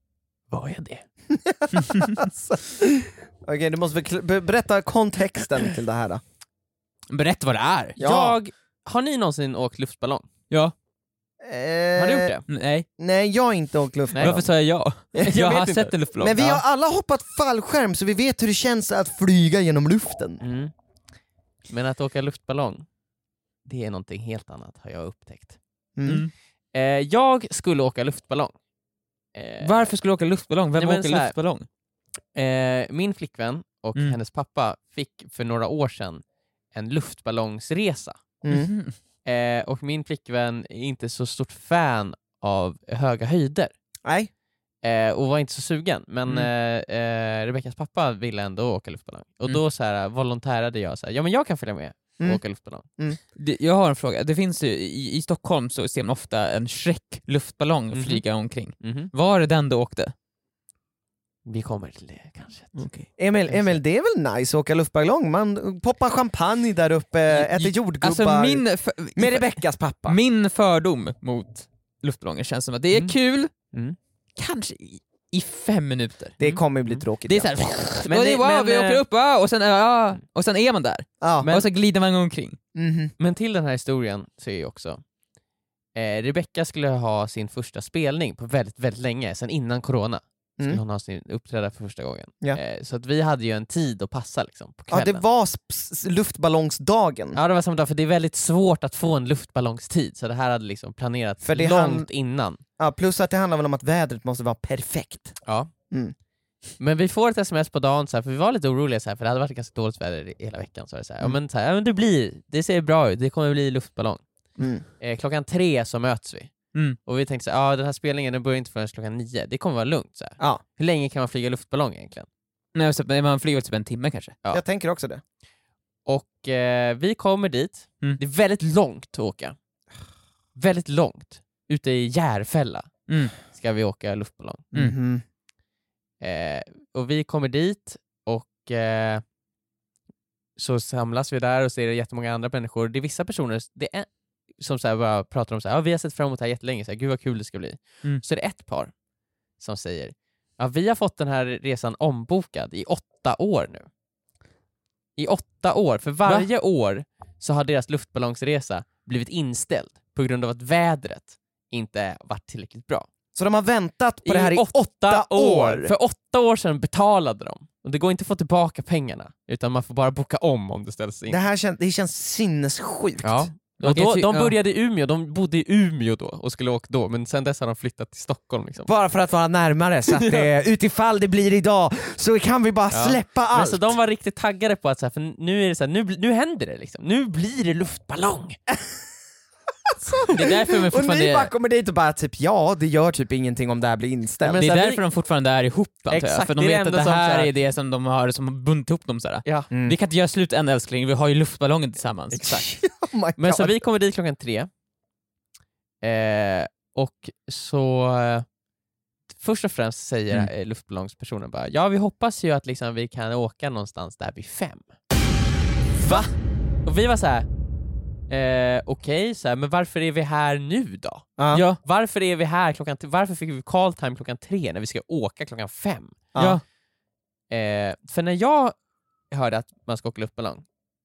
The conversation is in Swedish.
var jag det? alltså. Okej, du måste berätta kontexten till det här då. Berätta vad det är. Ja. Jag, har ni någonsin åkt luftballong? Ja. Eh, Har du gjort det? Nej. Nej, jag har inte åkt luftballong. Varför sa jag ja? Jag har inte. sett en luftballong. Men vi har alla hoppat fallskärm så vi vet hur det känns att flyga genom luften. Mm. Men att åka luftballong, det är någonting helt annat har jag upptäckt. Mm. Mm. Eh, jag skulle åka luftballong. Eh, Varför skulle du åka luftballong? Vem Nej, åker här- luftballong? Eh, min flickvän och Mm. hennes pappa fick för några år sedan en luftballongsresa. Mm. Mhm. Eh, och min flickvän är inte så stort fan av höga höjder. Nej. Eh, och var inte så sugen, men Mm. eh, eh, Rebeckas pappa ville ändå åka luftballong. Och Mm. då så här, volontärade jag, så här, ja men jag kan följa med Mm. åka luftballong. Det- Jag har en fråga. Det finns ju, i, I Stockholm så ser man ofta en Shrek luftballong Mhm. flyga omkring. Mhm. Var är den du åkte? Vi kommer till det kanske. Emil, Emil, det är väl nice att åka luftballong? Man poppar champagne där uppe, äter jordgubbar Alltså min, för, med Rebeckas pappa. min fördom mot luftballonger känns som att det är Mm. kul, Mm. kanske i, fem minuter. Det kommer bli tråkigt. Det är ja. såhär, Men och det, wow, men, vi åker eh, upp, ah, och, sen, och sen är man där. Ja. och så glider man omkring. Mhm. Men till den här historien så är ju också eh, Rebecca skulle ha sin första spelning på väldigt, väldigt länge, sen innan corona. Skulle Mm. hon ha sin uppträda för första gången. Ja. Eh, så att vi hade ju en tid att passa liksom, på Ja, kvällen. det var luftballongsdagen. Ja det var samma dag, för det är väldigt svårt att få en luftballongstid, så det här hade liksom planerats För långt han- innan. Ja, plus att det handlar väl om att vädret måste vara perfekt. Ja. Mm. Men vi får ett sms på dagen, så här, för vi var lite oroliga, så här, för det hade varit ganska dåligt väder i- hela veckan. Så, så här, Mm. ja, men, så ja, men det blir, det ser bra ut, det kommer bli luftballong. Mm. Eh, klockan tre så möts vi. Mm. Och vi tänkte så här, ja den här spelningen den börjar inte förrän klockan nio, det kommer vara lugnt. Så här. Ja. Hur länge kan man flyga luftballong egentligen? Nej, så, man flyger typ en timme kanske. Ja. Jag tänker också det. Och eh, vi kommer dit, Mm. det är väldigt långt att åka. Väldigt långt. Ute i Järfälla Mm. ska vi åka luftballong. Mm. Mhm. Eh, och vi kommer dit och eh, så samlas vi där och ser jättemånga andra människor. Det är vissa personer det är, som så här bara pratar om så här, ja, vi har sett fram emot det här jättelänge, så här, gud vad kul det ska bli. Mm. Så är det ett par som säger, ja, vi har fått den här resan ombokad i åtta år nu. I åtta år, för varje år så har deras luftballongsresa blivit inställd på grund av att vädret inte varit tillräckligt bra. Så de har väntat på det här i åtta år? För åtta år sedan betalade de. Och det går inte att få tillbaka pengarna, utan man får bara boka om om det ställs in. Det här känns, det känns sinnessjukt. Ja. Och då, de ja. började i Umeå, de bodde i Umeå då och skulle åka då, men sen dess har de flyttat till Stockholm. Liksom. Bara för att vara närmare, så att det, utifall det blir idag så kan vi bara Ja. släppa Men allt. så de var riktigt taggade på att så här, för nu är det så här, nu, nu händer det liksom. Nu blir det luftballong! Det är därför och fortfarande... ni bara kommer dit och bara typ ja, det gör typ ingenting om det här blir inställt. Men det är därför vi- de fortfarande är ihop antar jag, Exakt, för de vet att det här så här- är det som de har som bundit ihop dem såhär. Ja, Mm. Vi kan inte göra slut än älskling, vi har ju luftballongen tillsammans. exakt. oh my Men så vi kommer dit klockan tre, eh, och så eh, först och främst säger Mm. eh, luftballongspersonen bara ja vi hoppas ju att liksom, vi kan åka någonstans där vid fem. Va? Och vi var så här. Eh, okej, så här, men varför är vi här nu då? Ja. Ja. Varför är vi här klockan varför fick vi call time klockan tre när vi ska åka klockan fem? Ja. Ja. Eh, för när jag hörde att man ska åka luftballong,